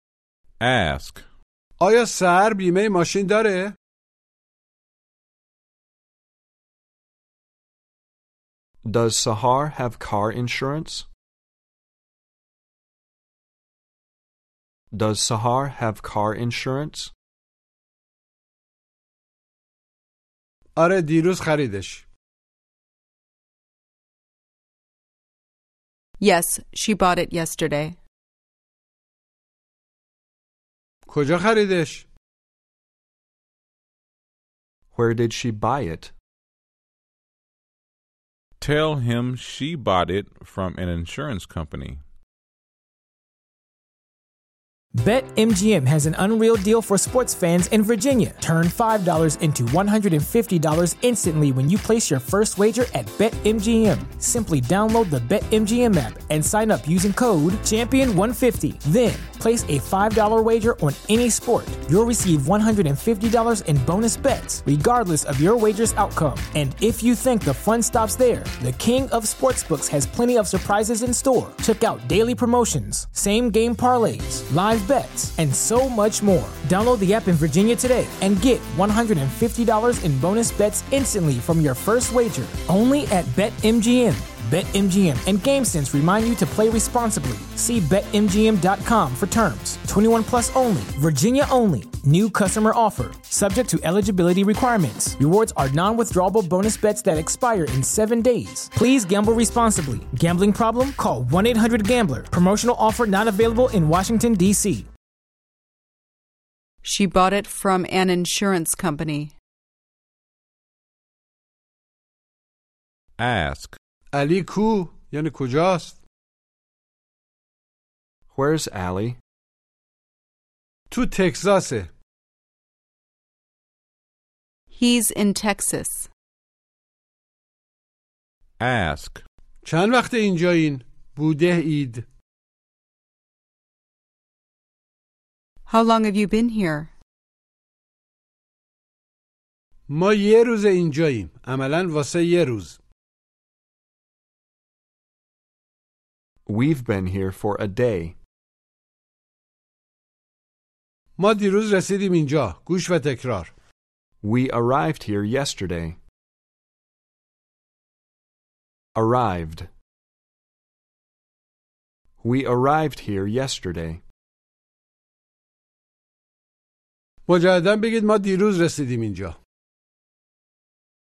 ask, آیا سر بیمه ماشین داره؟ Does Sahar have car insurance? Does Sahar have car insurance? آره دیروز خریدش. Yes, she bought it yesterday. کجا خریدش؟ Where did she buy it? tell him she bought it from an insurance company. BetMGM has an unreal deal for sports fans in Virginia. Turn $5 into $150 instantly when you place your first wager at BetMGM. Simply download the BetMGM app and sign up using code Champion150. Then place a $5 wager on any sport. You'll receive $150 in bonus bets, regardless of your wager's outcome. And if you think the fun stops there, the King of Sportsbooks has plenty of surprises in store. Check out daily promotions, same game parlays, live bets, and so much more. Download the app in Virginia today and get $150 in bonus bets instantly from your first wager only at BetMGM. BetMGM and GameSense remind you to play responsibly. See BetMGM.com for terms. 21 plus only, Virginia only. New customer offer, subject to eligibility requirements. Rewards are non withdrawable bonus bets that expire in seven days. Please gamble responsibly. Gambling problem? Call 1 800 Gambler. Promotional offer not available in Washington, D.C. She bought it from an insurance company. Ask, علی کو؟ یعنی کجاست؟ Where's Allie? تو تگزاسه. He's in Texas. ask, چند وقت اینجایین؟ بوده اید. How long have you been here? ما یه روز اینجاییم. عملا واسه یه روز. We've been here for a day. ما دیروز رسیدیم اینجا. گوش و تکرار. We arrived here yesterday. Arrived. We arrived here yesterday. مجددا بگید ما دیروز رسیدیم اینجا.